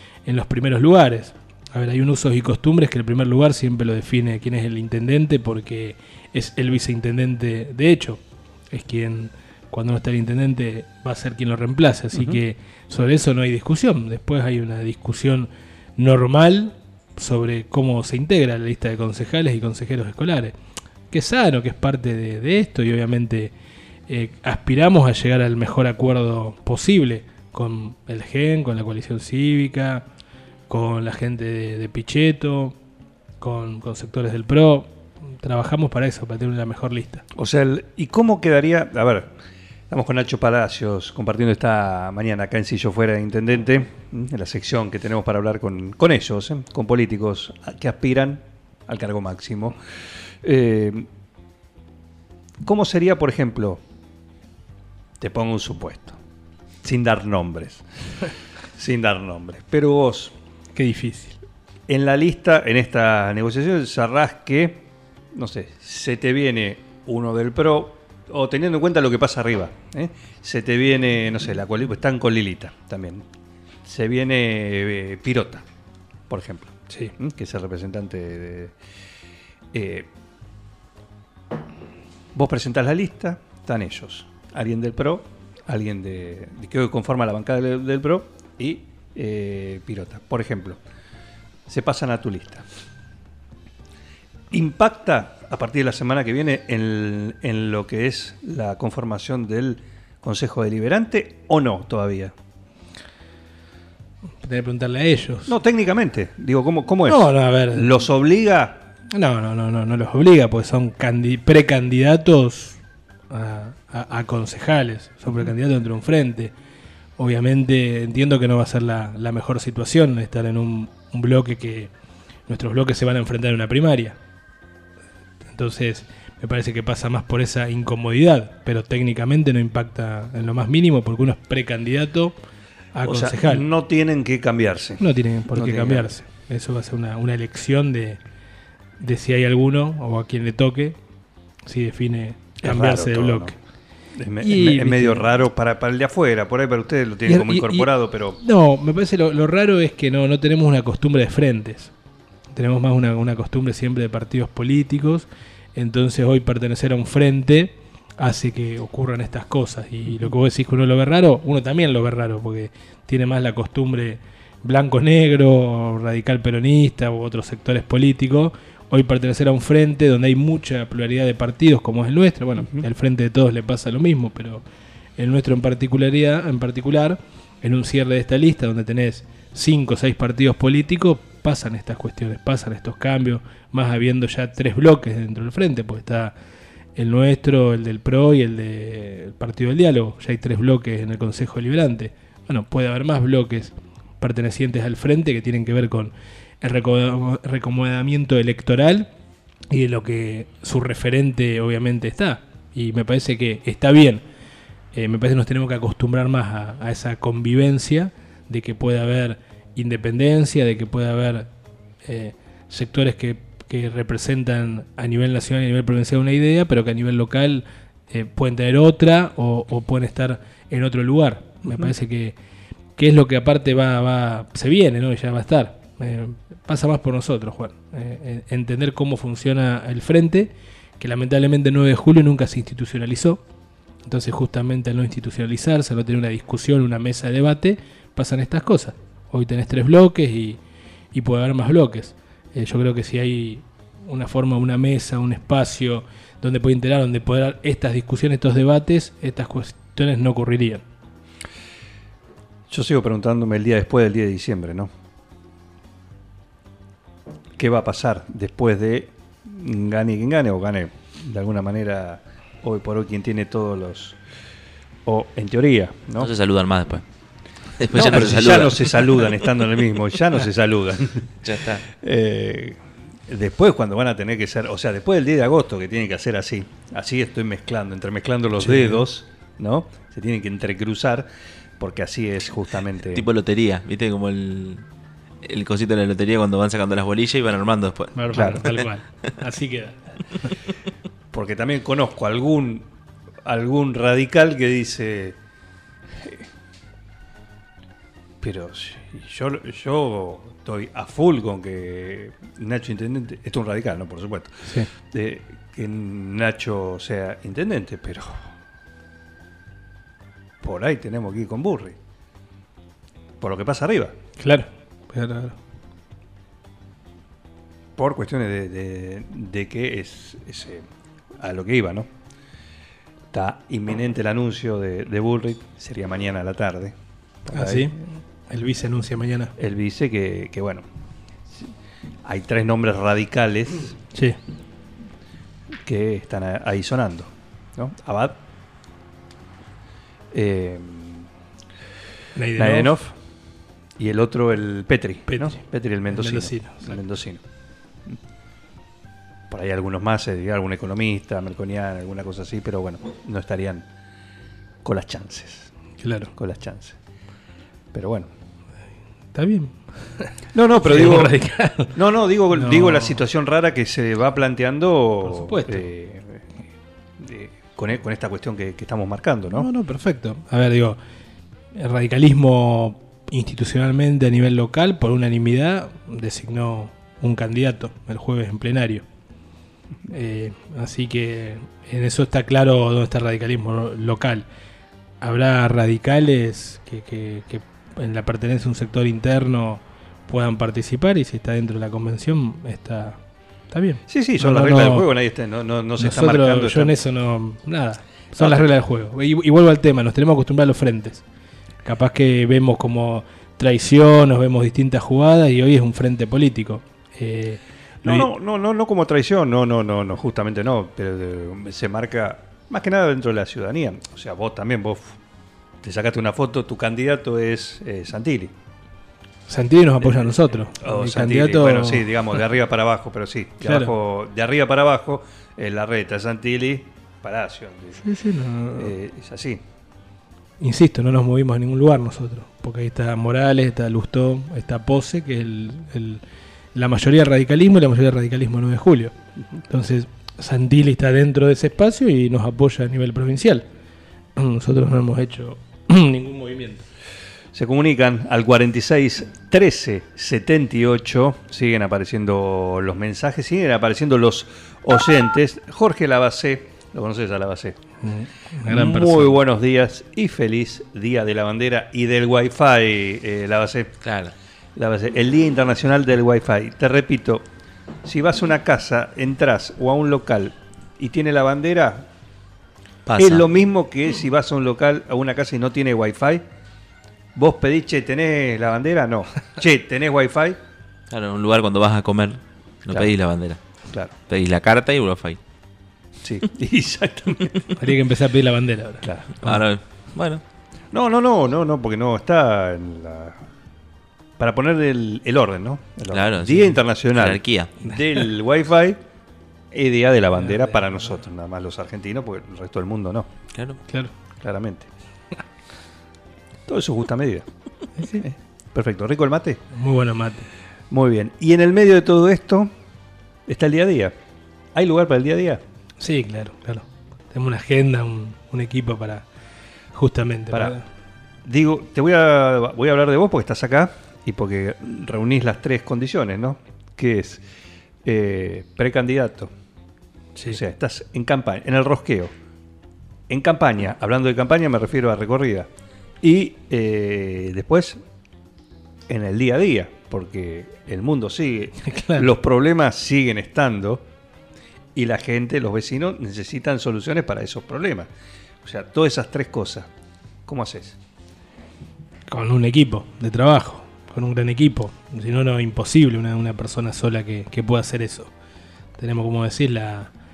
en los primeros lugares. A ver, hay un usos y costumbres que el primer lugar siempre lo define quién es el intendente porque es el viceintendente de hecho. Es quien, cuando no está el intendente, va a ser quien lo reemplace. Así que sobre eso no hay discusión. Después hay una discusión normal sobre cómo se integra la lista de concejales y consejeros escolares. Que es sano, que es parte de, de esto y obviamente eh, aspiramos a llegar al mejor acuerdo posible con el GEN, con la coalición cívica, con la gente de, de Pichetto, con, con sectores del PRO. Trabajamos para eso, para tener la mejor lista. O sea, el- ¿y cómo quedaría? A ver, estamos con Nacho Palacios compartiendo esta mañana acá en Si Yo Fuera Intendente, en la sección que tenemos para hablar con, con ellos, ¿eh? con políticos que aspiran al cargo máximo. Eh, ¿Cómo sería, por ejemplo, te pongo un supuesto, sin dar nombres, sin dar nombres, pero vos, Qué difícil. en la lista, en esta negociación, cerrás que, no sé, se te viene uno del PRO, o teniendo en cuenta lo que pasa arriba, ¿eh? se te viene, no sé, la cual están con Lilita también. Se viene eh, Pirota, por ejemplo, Sí. ¿m? que es el representante de- eh, vos presentás la lista, están ellos. Alguien del PRO, alguien de, de que hoy conforma la bancada del, del PRO y eh, Pirota. Por ejemplo, se pasan a tu lista. ¿Impacta a partir de la semana que viene en, en lo que es la conformación del Consejo Deliberante o no todavía? Tenés que preguntarle a ellos. No, técnicamente. Digo, ¿cómo, cómo es? No, no, a ver. ¿Los obliga? No, no, no, no, no los obliga, porque son candi- precandidatos a, a- a concejales, son precandidatos dentro de un frente. Obviamente entiendo que no va a ser la, la mejor situación estar en un, un bloque que nuestros bloques se van a enfrentar en una primaria. Entonces, me parece que pasa más por esa incomodidad, pero técnicamente no impacta en lo más mínimo porque uno es precandidato a O sea, concejal. no tienen que cambiarse. No tiene por No qué cambiarse. Eso va a ser una, una elección de, de si hay alguno o a quien le toque, si define cambiarse de todo, bloque. ¿no? Es, me- Y, medio raro para, para el de afuera, por ahí para ustedes lo tienen Y- como y- incorporado, pero No, me parece lo, lo raro es que no, no tenemos una costumbre de frentes. Tenemos más una, una costumbre siempre de partidos políticos. Entonces hoy pertenecer a un frente hace que ocurran estas cosas. Y lo que vos decís que uno lo ve raro, uno también lo ve raro, porque tiene más la costumbre blanco-negro, radical peronista u otros sectores políticos. Hoy pertenecer a un frente donde hay mucha pluralidad de partidos, como es el nuestro, bueno, el frente de todos le pasa lo mismo, pero el nuestro en particularidad, en particular, en un cierre de esta lista donde tenés cinco o seis partidos políticos, pasan estas cuestiones, pasan estos cambios, más habiendo ya tres bloques dentro del frente, pues está el nuestro, el del PRO y el del Partido del Diálogo. Ya hay tres bloques en el Consejo Deliberante. Bueno, puede haber más bloques pertenecientes al frente que tienen que ver con el reco- recomodamiento electoral y de lo que su referente obviamente está. Y me parece que está bien. Eh, me parece que nos tenemos que acostumbrar más a esa convivencia de que puede haber independencia, de que puede haber eh, sectores que, que representan a nivel nacional y a nivel provincial una idea, pero que a nivel local eh, pueden tener otra o, o pueden estar en otro lugar. Me parece que, que es lo que aparte va, va se viene, ¿no? Y ya va a estar. Eh, pasa más por nosotros, Juan. Eh, entender cómo funciona el frente, que lamentablemente el 9 de julio nunca se institucionalizó. Entonces, justamente al no institucionalizarse, al no tener una discusión, una mesa de debate, pasan estas cosas. Hoy tenés tres bloques y, y puede haber más bloques. Eh, yo creo que si hay una forma, una mesa, un espacio donde puede integrar, donde poder dar estas discusiones, estos debates, estas cuestiones no ocurrirían. yo sigo preguntándome el día después del día de diciembre, ¿no? ¿Qué va a pasar después de gane quien gane o gane de alguna manera hoy por hoy quien tiene todos los... o en teoría, ¿no? No se saludan más después. Después No, ya no pero se saludan. ya no se saludan estando en el mismo, ya no se saludan. Ya está. Eh, después cuando van a tener que ser, o sea, después del 10 de agosto que tienen que hacer así, así estoy mezclando, entremezclando los Sí. dedos, ¿no? Se tienen que entrecruzar porque así es justamente... Tipo lotería, ¿viste? Como el, el cosito de la lotería cuando van sacando las bolillas y van armando después. Claro, Claro. tal cual. Así queda. Porque también conozco algún algún radical que dice "Eh, pero yo yo estoy a full con que Nacho intendente, esto es un radical, no, por supuesto. Sí. que Nacho sea intendente, pero por ahí tenemos que ir con Burri. Por lo que pasa arriba. Claro. claro. Por cuestiones de, de- de que es, es, eh, a lo que iba, ¿no? Está inminente el anuncio de, de Bullrich, sería mañana a la tarde. Ah, ahí. sí. El vice anuncia mañana. Él dice que, que, bueno, hay tres nombres radicales Sí. que están ahí sonando. ¿no? Abad, eh, Naidenov. Naidenov y el otro el Petri. ¿no? Petri. Petri el mendocino. mendocino, El mendocino. Por ahí algunos más, eh, algún economista, Melconian, alguna cosa así, pero bueno, no estarían con las chances. Claro. Con las chances. Pero bueno. Está bien. No, no, pero digo. radical. No, no, digo, No. digo la situación rara que se va planteando. Por supuesto. eh, eh, con, e- con esta cuestión que, que estamos marcando, ¿no? No, no, perfecto. A ver, digo, el radicalismo institucionalmente a nivel local, por unanimidad, designó un candidato el jueves en plenario. Eh, así que en eso está claro dónde está el radicalismo local. Habrá radicales que, que- que en la pertenencia a un sector interno puedan participar y si está dentro de la convención está, está bien. Sí, sí, son No, las no, reglas no. del juego, nadie está, no, se está Nosotros, marcando. yo en eso no. Nada. Son las reglas del juego. Y, y vuelvo al tema, nos tenemos que acostumbrar a los frentes. Capaz que vemos como traición, nos vemos distintas jugadas y hoy es un frente político. Eh, No, no, no, no, no como traición, no, no, no, no, justamente no, pero eh, se marca más que nada dentro de la ciudadanía. O sea, vos también, vos te sacaste una foto, tu candidato es eh, Santilli. Santilli nos apoya a nosotros. O Mi Santilli, candidato- bueno, sí, digamos, de arriba para abajo, pero sí, de, Claro. abajo, de arriba para abajo, eh, la reta, Santilli, Palacio. Sí, sí, no- Eh, es así. Insisto, no nos movimos a ningún lugar nosotros. Porque ahí está Morales, está Lustó, está Pose, que es el, el- la mayoría del radicalismo y la mayoría del radicalismo 9 de julio. Entonces, Santilli está dentro de ese espacio y nos apoya a nivel provincial. Nosotros no hemos hecho movimiento. Se comunican al 46 13 78. Siguen apareciendo los mensajes, siguen apareciendo los oyentes. Jorge Lavacé, lo conoces a Lavacé. Una gran Muy persona. buenos días y feliz Día de la Bandera y del Wi-Fi, eh, Lavacé. Claro. Lavacé. El Día Internacional del Wi-Fi. Te repito, si vas a una casa, entras o a un local y tiene la bandera, Pasa. es lo mismo que si vas a un local, a una casa y no tiene Wi-Fi. Vos pedís, che, ¿tenés la bandera? No. Che, ¿tenés Wi-Fi? Claro, en un lugar cuando vas a comer, no Claro. pedís la bandera. Claro, Pedís la carta y wifi. sí, exactamente. Habría que empezar a pedir la bandera ahora. Claro. Ahora, bueno, No, no, no, no, no, porque no está en la... Para poner el, el orden, ¿no? El orden. Claro, Día sí. Internacional Jerarquía. del Wi-Fi y Día de la Bandera para nosotros, nada más los argentinos, porque el resto del mundo no, claro. Claro. claramente. Todo eso es justa medida. Eh, Perfecto. ¿Rico el mate? Muy bueno mate. Muy bien. Y en el medio de todo esto está el día a día. ¿Hay lugar para el día a día? Sí, claro, claro. Tenemos una agenda, un, un equipo para justamente Para- para- Digo, te voy a, voy a hablar de vos porque estás acá y porque reunís las tres condiciones, ¿no? Que es eh, precandidato, sí. o sea, estás en campaña, en el rosqueo. En campaña, hablando de campaña me refiero a recorrida. Y eh, después en el día a día, porque el mundo sigue, Claro. los problemas siguen estando y la gente, los vecinos necesitan soluciones para esos problemas. O sea, todas esas tres cosas. ¿Cómo haces? con un equipo de trabajo, con un gran equipo. Si no, no es imposible una, una persona sola que, que pueda hacer eso. Tenemos, como decir, la,